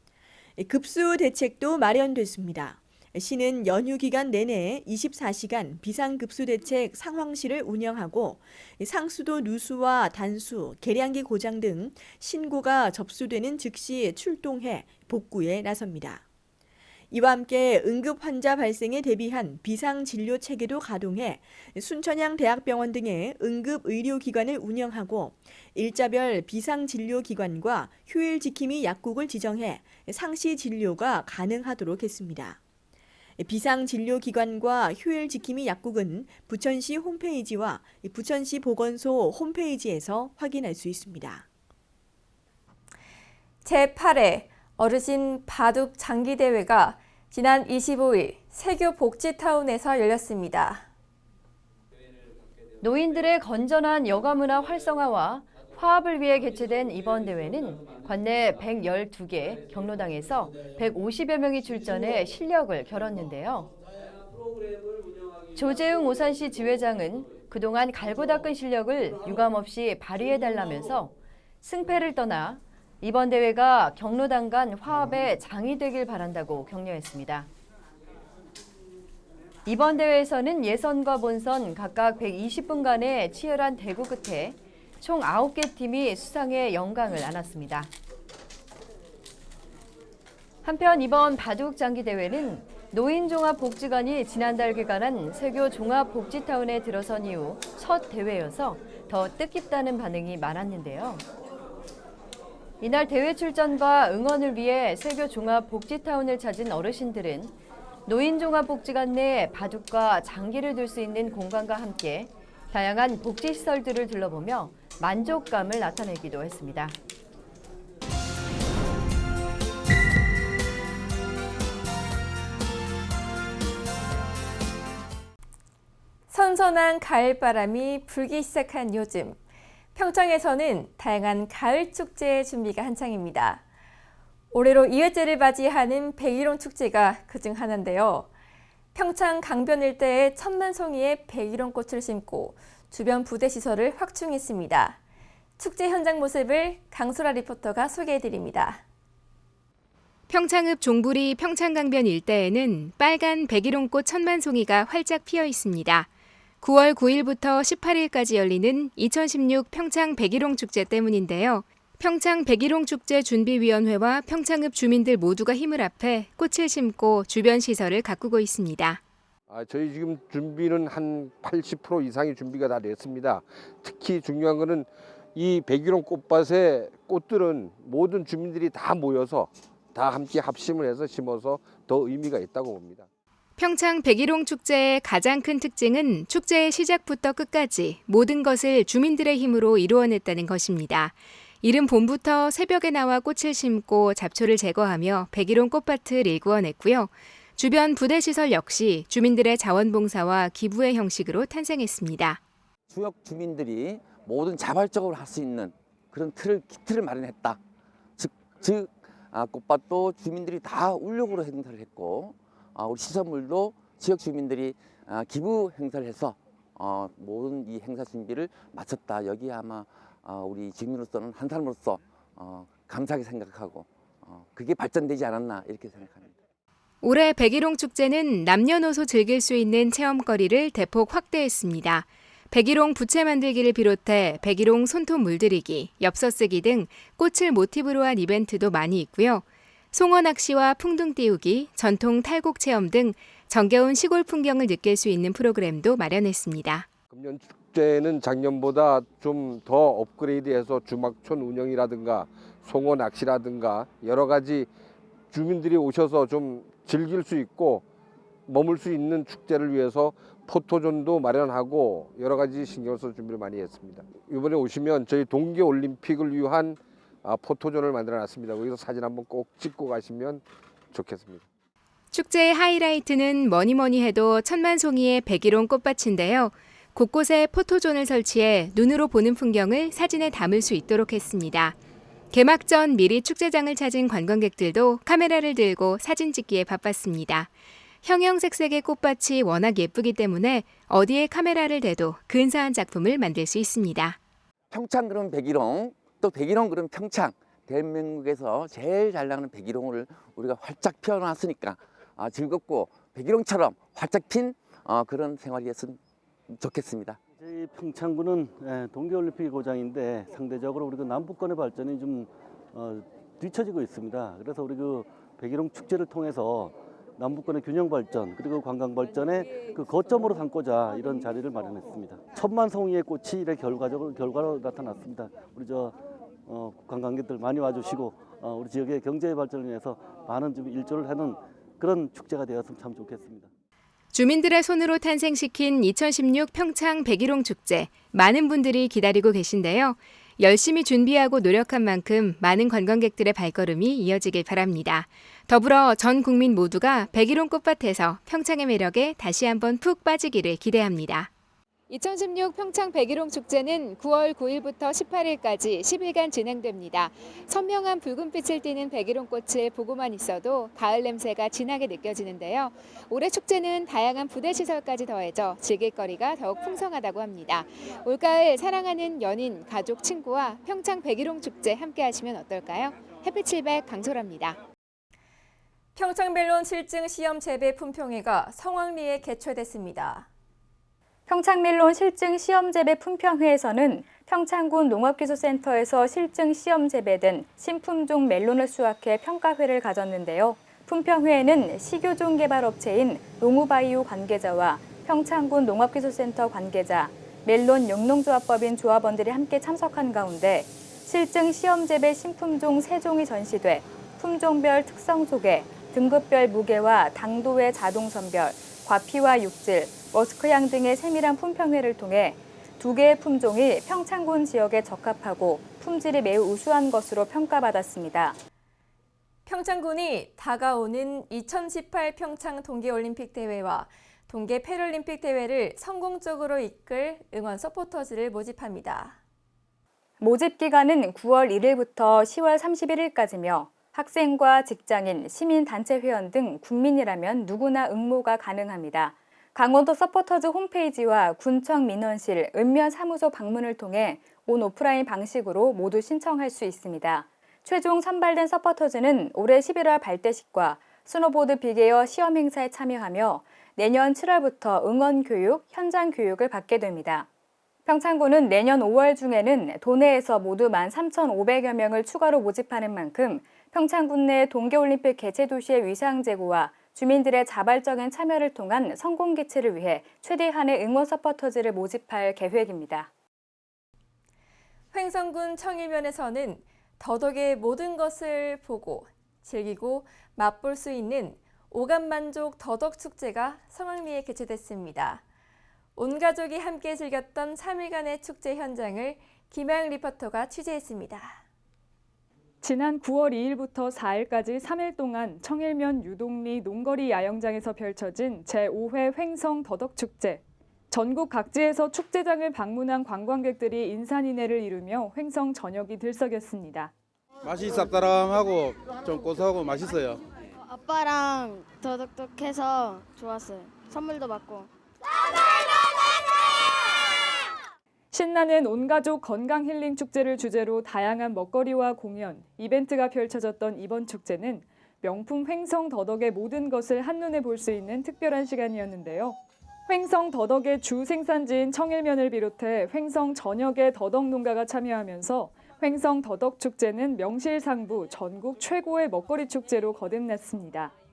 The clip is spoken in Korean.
급수 대책도 마련됐습니다. 시는 연휴 기간 내내 24시간 비상급수대책 상황실을 운영하고 상수도 누수와 단수, 계량기 고장 등 신고가 접수되는 즉시 출동해 복구에 나섭니다. 이와 함께 응급 환자 발생에 대비한 비상 진료 체계도 가동해 순천향 대학병원 등의 응급 의료 기관을 운영하고 일자별 비상 진료 기관과 휴일 지킴이 약국을 지정해 상시 진료가 가능하도록 했습니다. 비상진료기관과 휴일 지킴이 약국은 부천시 홈페이지와 부천시 보건소 홈페이지에서 확인할 수 있습니다. 제8회 어르신 바둑 장기 대회가 지난 25일 세교 복지타운에서 열렸습니다. 노인들의 건전한 여가 문화 활성화와 화합을 위해 개최된 이번 대회는 관내 112개 경로당에서 150여 명이 출전해 실력을 겨뤘는데요. 조재웅 오산시 지회장은 그동안 갈고 닦은 실력을 유감없이 발휘해달라면서 승패를 떠나 이번 대회가 경로당 간 화합의 장이 되길 바란다고 격려했습니다. 이번 대회에서는 예선과 본선 각각 120분간의 치열한 대구 끝에 총 9개 팀이 수상의 영광을 안았습니다. 한편 이번 바둑 장기 대회는 노인종합복지관이 지난달 개관한 세교 종합복지타운에 들어선 이후 첫 대회여서 더 뜻깊다는 반응이 많았는데요. 이날 대회 출전과 응원을 위해 세교 종합복지타운을 찾은 어르신들은 노인종합복지관 내 바둑과 장기를 둘 수 있는 공간과 함께 다양한 복지시설들을 둘러보며 만족감을 나타내기도 했습니다. 선선한 가을바람이 불기 시작한 요즘 평창에서는 다양한 가을 축제 준비가 한창입니다. 올해로 2회째를 맞이하는 백일홍 축제가 그중 하나인데요. 평창 강변 일대에 천만 송이의 백일홍 꽃을 심고 주변 부대 시설을 확충했습니다. 축제 현장 모습을 강소라 리포터가 소개해드립니다. 평창읍 종부리 평창강변 일대에는 빨간 백일홍꽃 천만 송이가 활짝 피어 있습니다. 9월 9일부터 18일까지 열리는 2016 평창 백일홍 축제 때문인데요. 평창 백일홍 축제 준비위원회와 평창읍 주민들 모두가 힘을 합해 꽃을 심고 주변 시설을 가꾸고 있습니다. 아, 저희 지금 준비는 한 80% 이상이 준비가 다 됐습니다. 특히 중요한 거는 이 백일홍 꽃밭의 꽃들은 모든 주민들이 다 모여서 다 함께 합심을 해서 심어서 더 의미가 있다고 봅니다. 평창 백일홍 축제의 가장 큰 특징은 축제의 시작부터 끝까지 모든 것을 주민들의 힘으로 이루어냈다는 것입니다. 이른 봄부터 새벽에 나와 꽃을 심고 잡초를 제거하며 백일홍 꽃밭을 일구어냈고요. 주변 부대 시설 역시 주민들의 자원봉사와 기부의 형식으로 탄생했습니다. 지역 주민들이 모든 자발적으로 할 수 있는 그런 틀을 틀을 마련했다. 즉, 즉 아, 꽃밭도 주민들이 다 울력으로 행사를 했고 아, 우리 시설물도 지역 주민들이 아, 기부 행사를 해서 어, 모든 이 행사 준비를 마쳤다. 여기 아마 어, 우리 주민으로서는 한 사람으로서 어, 감사하게 생각하고 어, 그게 발전되지 않았나 이렇게 생각합니다. 올해 백일홍 축제는 남녀노소 즐길 수 있는 체험거리를 대폭 확대했습니다. 백일홍 부채 만들기를 비롯해 백일홍 손톱 물들이기, 엽서 쓰기 등 꽃을 모티브로 한 이벤트도 많이 있고요. 송어 낚시와 풍등 띄우기, 전통 탈곡 체험 등 정겨운 시골 풍경을 느낄 수 있는 프로그램도 마련했습니다. 금년 축제는 작년보다 좀 더 업그레이드해서 주막촌 운영이라든가 송어 낚시라든가 여러 가지 주민들이 오셔서 좀 즐길 수 있고 머물 수 있는 축제를 위해서 포토존도 마련하고 여러 가지 신경 써 준비를 많이 했습니다. 이번에 오시면 저희 동계 올림픽을 위한 아, 포토존을 만들어 놨습니다. 거기서 사진 한번 꼭 찍고 가시면 좋겠습니다. 축제의 하이라이트는 뭐니 뭐니 해도 천만 송이의 백일홍 꽃밭인데요. 곳곳에 포토존을 설치해 눈으로 보는 풍경을 사진에 담을 수 있도록 했습니다. 개막 전 미리 축제장을 찾은 관광객들도 카메라를 들고 사진 찍기에 바빴습니다. 형형색색의 꽃밭이 워낙 예쁘기 때문에 어디에 카메라를 대도 근사한 작품을 만들 수 있습니다. 평창 그럼 백일홍 또 백일홍 그럼 평창 대한민국에서 제일 잘 나가는 백일홍을 우리가 활짝 피워놨으니까 아, 즐겁고 백일홍처럼 활짝 핀 어, 그런 생활이었으면 좋겠습니다. 저희 평창군은 예, 동계올림픽 고장인데 상대적으로 우리 그 남북권의 발전이 좀 어, 뒤처지고 있습니다. 그래서 우리 그 백일홍 축제를 통해서 남북권의 균형 발전 그리고 관광 발전의 그 거점으로 삼고자 이런 자리를 마련했습니다. 천만 송이의 꽃이 이렇게 결과적으로 결과로 나타났습니다. 우리 저 어, 관광객들 많이 와주시고 어, 우리 지역의 경제 발전을 위해서 많은 좀 일조를 하는 그런 축제가 되었으면 참 좋겠습니다. 주민들의 손으로 탄생시킨 2016 평창 백일홍 축제 많은 분들이 기다리고 계신데요. 열심히 준비하고 노력한 만큼 많은 관광객들의 발걸음이 이어지길 바랍니다. 더불어 전 국민 모두가 백일홍 꽃밭에서 평창의 매력에 다시 한번 푹 빠지기를 기대합니다. 2016 평창 백일홍 축제는 9월 9일부터 18일까지 10일간 진행됩니다. 선명한 붉은빛을 띠는 백일홍 꽃을 보고만 있어도 가을 냄새가 진하게 느껴지는데요. 올해 축제는 다양한 부대 시설까지 더해져 즐길 거리가 더욱 풍성하다고 합니다. 올가을 사랑하는 연인, 가족, 친구와 평창 백일홍 축제 함께 하시면 어떨까요? 햇빛 700 강소라입니다. 평창 멜론 실증 시험 재배 품평회가 성황리에 개최됐습니다. 평창멜론 실증 시험 재배 품평회에서는 평창군 농업기술센터에서 실증 시험 재배된 신품종 멜론을 수확해 평가회를 가졌는데요. 품평회에는 식유종 개발 업체인 농우바이오 관계자와 평창군 농업기술센터 관계자, 멜론 영농조합법인 조합원들이 함께 참석한 가운데 실증 시험 재배 신품종 세종이 전시돼 품종별 특성 소개, 등급별 무게와 당도의 자동 선별, 과피와 육질, 머스크 향 등의 세밀한 품평회를 통해 두 개의 품종이 평창군 지역에 적합하고 품질이 매우 우수한 것으로 평가받았습니다. 평창군이 다가오는 2018 평창 동계올림픽 대회와 동계 패럴림픽 대회를 성공적으로 이끌 응원 서포터즈를 모집합니다. 모집 기간은 9월 1일부터 10월 31일까지며 학생과 직장인, 시민단체 회원 등 국민이라면 누구나 응모가 가능합니다. 강원도 서포터즈 홈페이지와 군청 민원실, 읍면 사무소 방문을 통해 온 오프라인 방식으로 모두 신청할 수 있습니다. 최종 선발된 서포터즈는 올해 11월 발대식과 스노보드 빅에어 시험 행사에 참여하며 내년 7월부터 응원 교육, 현장 교육을 받게 됩니다. 평창군은 내년 5월 중에는 도내에서 모두 13,500여 명을 추가로 모집하는 만큼 평창군 내 동계올림픽 개최 도시의 위상 제고와 주민들의 자발적인 참여를 통한 성공 개최를 위해 최대한의 응원 서포터즈를 모집할 계획입니다. 횡성군 청일면에서는 더덕의 모든 것을 보고 즐기고 맛볼 수 있는 오감만족 더덕 축제가 성황리에 개최됐습니다. 온 가족이 함께 즐겼던 3일간의 축제 현장을 김양 리포터가 취재했습니다. 지난 9월 2일부터 4일까지 3일 동안 청일면 유동리 농거리 야영장에서 펼쳐진 제5회 횡성 더덕축제. 전국 각지에서 축제장을 방문한 관광객들이 인산인해를 이루며 횡성 저녁이 들썩였습니다. 맛이 쌉싸름하고 좀 고소하고 맛있어요. 아빠랑 더덕덕해서 좋았어요. 선물도 받고. 신나는 온가족 건강 힐링 축제를 주제로 다양한 먹거리와 공연, 이벤트가 펼쳐졌던 이번 축제는 명품 횡성 더덕의 모든 것을 한눈에 볼 수 있는 특별한 시간이었는데요. 횡성 더덕의 주 생산지인 청일면을 비롯해 횡성 전역의 더덕 농가가 참여하면서 횡성 더덕 축제는 명실상부 전국 최고의 먹거리 축제로 거듭났습니다.